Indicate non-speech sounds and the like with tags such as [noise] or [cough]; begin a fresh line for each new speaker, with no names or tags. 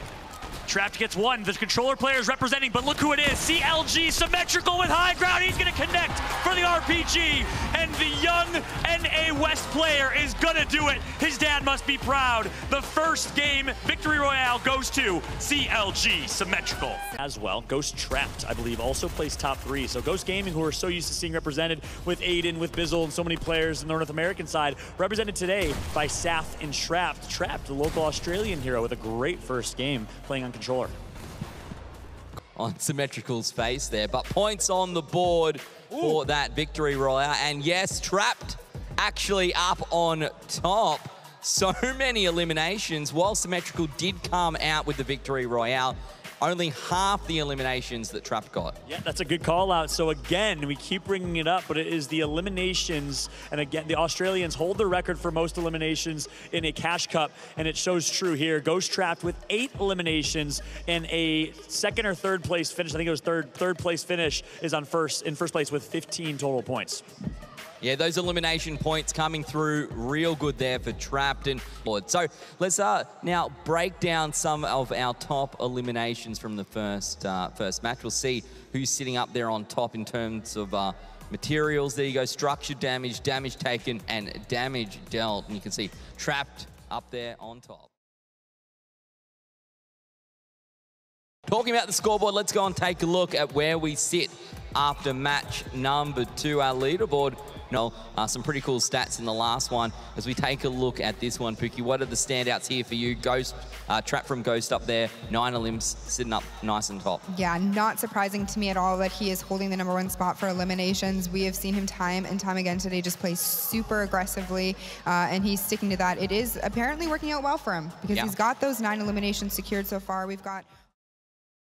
Trapped gets one. The controller player is representing, but look who it is. CLG symmetrical with high ground. He's going to connect for the RPG. And the young NA West player is going to do it. His dad must be proud. The first game victory royale goes to CLG symmetrical. As well, Ghost Trapped, I believe, also plays top three. So Ghost Gaming, who we're so used to seeing represented with Aydan, with Bizzle, and so many players in the North American side, represented today by Saf and Trapped. Trapped, the local Australian hero with a great first game playing on controller.
on Symmetrical's face there, but points on the board for that victory royale. And yes, Trapped actually up on top. So [laughs] many eliminations. While Symmetrical did come out with the victory royale, only half the eliminations that Trapped got.
Yeah, that's a good call out. So again, we keep bringing it up, but it is the eliminations. And again, the Australians hold the record for most eliminations in a cash cup, and it shows true here. Ghost trapped with eight eliminations and a second or third place finish. I think it was third third place finish is on first in first place with 15 total points.
Yeah, those elimination points coming through real good there for Trapped and Lord. So let's uh, now break down some of our top eliminations from the first uh, first match. We'll see who's sitting up there on top in terms of uh, materials. There you go, structure damage, damage taken, and damage dealt. And you can see Trapped up there on top. Talking about the scoreboard, let's go and take a look at where we sit after match number two. Our leaderboard, no, uh, some pretty cool stats in the last one. As we take a look at this one, Pookie, what are the standouts here for you? Ghost, uh, Trap from Ghost up there, nine limbs sitting up nice and top.
Yeah, not surprising to me at all that he is holding the number one spot for eliminations. We have seen him time and time again today just play super aggressively, uh, and he's sticking to that. It is apparently working out well for him because
Yeah.
he's got those nine eliminations secured so far. We've got